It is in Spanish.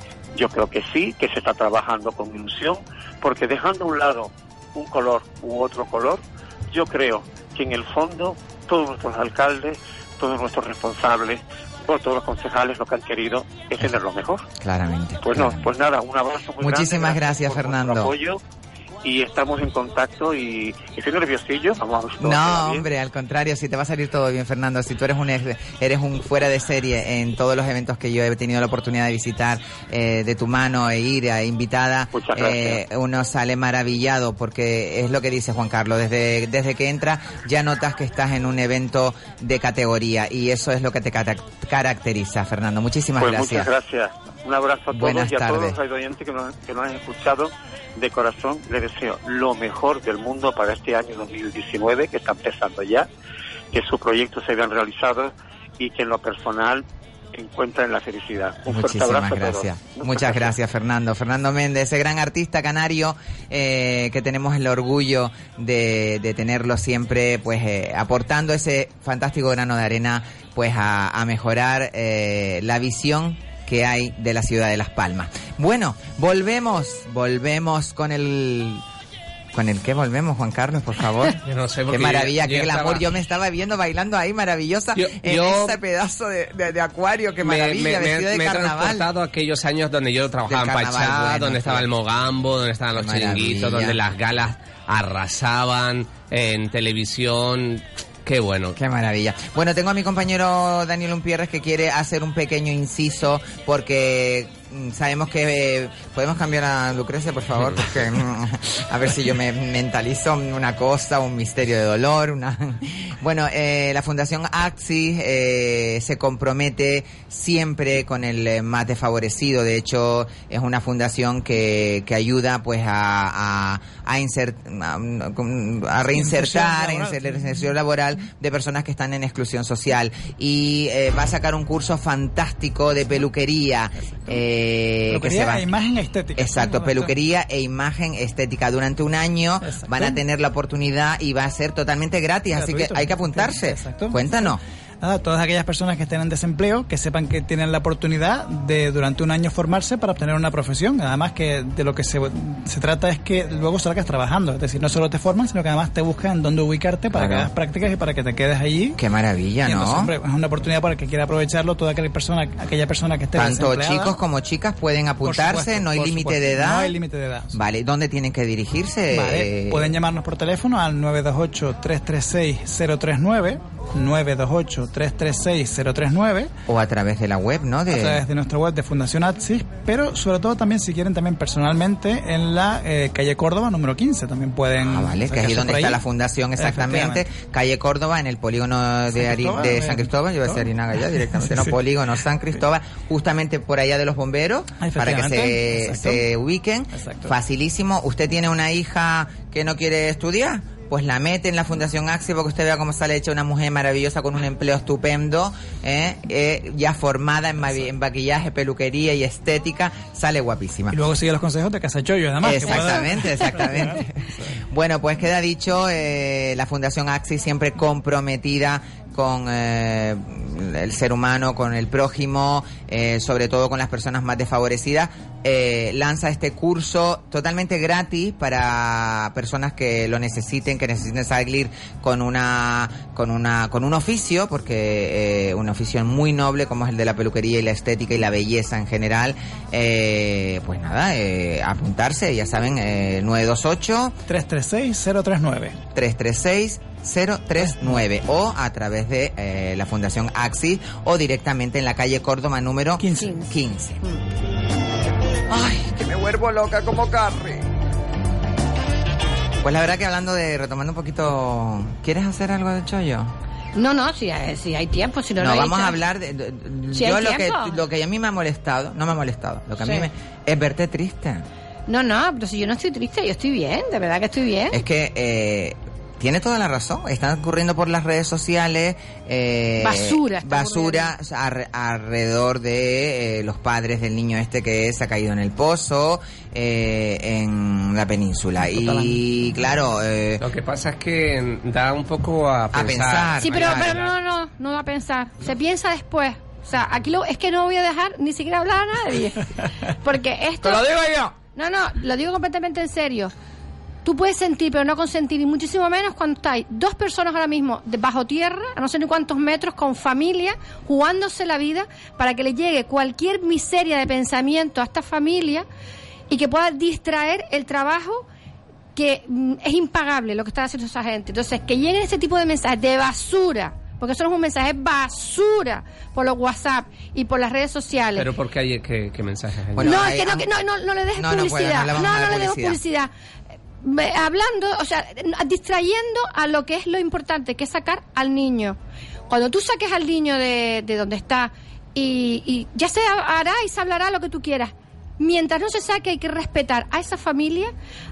Yo creo que sí, que se está trabajando con ilusión, porque dejando a un lado un color u otro color, yo creo que en el fondo todos nuestros alcaldes, todos nuestros responsables, bueno, todos los concejales lo que han querido es tener lo mejor. Claramente. Pues no, pues nada, un abrazo muy Muchísimas grande, gracias, por Fernando. apoyo y estamos en contacto y estoy nerviosillo, vamos a No, hombre, al contrario, si te va a salir todo bien, Fernando. Si tú eres un eres un fuera de serie en todos los eventos que yo he tenido la oportunidad de visitar eh, de tu mano e ir a invitada, eh, uno sale maravillado porque es lo que dice Juan Carlos. Desde desde que entra ya notas que estás en un evento de categoría y eso es lo que te caracteriza, Fernando. Muchísimas Pues gracias. muchas gracias. Un abrazo a todos Buenas y a todos los que nos, que nos han escuchado. De corazón les deseo lo mejor del mundo para este año 2019 que está empezando ya, que sus proyectos se vean realizados y que en lo personal encuentren la felicidad. Un Muchísimas abrazo a todos. gracias. Muchas gracias, Fernando. Fernando Méndez, ese gran artista canario eh, que tenemos el orgullo de, de tenerlo siempre, pues eh, aportando ese fantástico grano de arena, pues a, a mejorar eh, la visión que hay de la ciudad de Las Palmas. Bueno, volvemos, volvemos con el ¿Con el qué volvemos, Juan Carlos, por favor? Yo no sé, Qué maravilla, qué glamour. estaba- Yo me estaba viendo bailando ahí, maravillosa, Yo- en yo- ese pedazo de, de- de acuario, qué maravilla, me, me- vestido de me he carnaval. transportado a aquellos años donde yo trabajaba en carnaval, Pachá, bueno, donde estaba el Mogambo, donde estaban los chiringuitos, donde las galas arrasaban en televisión. Qué bueno. Qué maravilla. Bueno, tengo a mi compañero Daniel Umpierres que quiere hacer un pequeño inciso porque mm, sabemos que eh, podemos cambiar a Lucrecia, por favor, porque mm, a ver si yo me mentalizo una cosa, un misterio de dolor, una. Bueno, eh, la Fundación Axis eh, se compromete siempre con el eh, más desfavorecido. De hecho, es una fundación que, que ayuda, pues, a a, a, insert- a, a reinsertar, inser- inserción laboral de personas que están en exclusión social y eh, va a sacar un curso fantástico de peluquería. eh, que Peluquería se va- e imagen estética. Exacto, peluquería e imagen estética. Durante un año van a tener la oportunidad y va a ser totalmente gratis, así que hay que apuntarse. Exacto. Cuéntanos. Nada, todas aquellas personas que estén en desempleo, que sepan que tienen la oportunidad de durante un año formarse para obtener una profesión. Además que de lo que se, se trata es que luego salgas trabajando. Es decir, no solo te forman, sino que además te buscan dónde ubicarte para que hagas prácticas y para que te quedes allí. Qué maravilla, Y entonces, ¿no? hombre, es una oportunidad para el que quiera aprovecharlo, toda aquella persona, aquella persona que esté Tanto chicos como chicas pueden apuntarse, supuesto, no hay límite de edad. No hay límite de edad. Vale, ¿dónde tienen que dirigirse? Vale, pueden llamarnos por teléfono al 928-336-039, 928-336-039, O a través de la web, ¿no? De... a través de nuestra web de Fundación Atsis, pero sobre todo también si quieren también personalmente en la eh, calle Córdoba número 15 también pueden Ah, vale, que es ahí acercarse donde está la fundación exactamente, calle Córdoba, en el polígono de, Ari- Cristóbal, de San Cristóbal, yo iba a decir Arinaga ya directamente, no Sí. polígono San Cristóbal, justamente por allá de los bomberos, Ah, para que se, se ubiquen, Exacto. facilísimo, usted tiene una hija que no quiere estudiar, pues la mete en la Fundación Axi porque usted vea cómo sale hecha una mujer maravillosa con un empleo estupendo, ¿eh? Eh, ya formada en, maquillaje, peluquería y estética, sale guapísima. Y luego sigue los consejos de Casa Chollo, además. Exactamente, exactamente. Bueno, pues queda dicho, eh, la Fundación Axis siempre comprometida con eh, el ser humano, con el prójimo, eh, sobre todo con las personas más desfavorecidas, eh, lanza este curso totalmente gratis para personas que lo necesiten, que necesiten salir con una, con una, con un oficio, porque eh, un oficio muy noble como es el de la peluquería y la estética y la belleza en general. Eh, pues nada, eh, apuntarse, ya saben, eh, 928 336-039. 336 039 o a través de eh, la Fundación Axis o directamente en la calle Córdoba número 15. 15. Ay, que me vuelvo loca como Carrie. Pues la verdad que hablando de, retomando un poquito, ¿quieres hacer algo de chollo? No, no, si hay, si hay tiempo, si no, No, vamos a hablar de... de- de- Si yo hay lo que, lo que a mí me ha molestado, no me ha molestado, lo que a mí me... es verte triste. No, no, pero si yo no estoy triste, yo estoy bien, de verdad que estoy bien. Es que eh, tiene toda la razón. Están ocurriendo por las redes sociales eh, Basura está basura alrededor de eh, los padres del niño este que se ha caído en el pozo eh, en la península. Y claro, eh, Lo que pasa es que da un poco a pensar. pensar. Sí, pero, pero no, no, no va a pensar. Se piensa después. O sea, aquí lo, es que no voy a dejar ni siquiera hablar a nadie. Porque esto... ¡Te lo digo yo! No, no, lo digo completamente en serio. Tú puedes sentir, pero no consentir, y muchísimo menos cuando estáis dos personas ahora mismo de bajo tierra, a no sé ni cuántos metros, con familia, jugándose la vida para que le llegue cualquier miseria de pensamiento a esta familia y que pueda distraer el trabajo que mm, es impagable lo que está haciendo esa gente. Entonces, que lleguen ese tipo de mensajes de basura, porque eso no es un mensaje, es basura por los WhatsApp y por las redes sociales. Pero ¿por qué hay que, que mensajes no, es que no, que no, no, no le dejes No, no puede, publicidad. no le No, le dejes publicidad. Hablando, o sea, distrayendo a lo que es lo importante, que es sacar al niño. Cuando tú saques al niño de, de donde está y, y ya se hará y se hablará lo que tú quieras. Mientras no se saque hay que respetar a esa familia,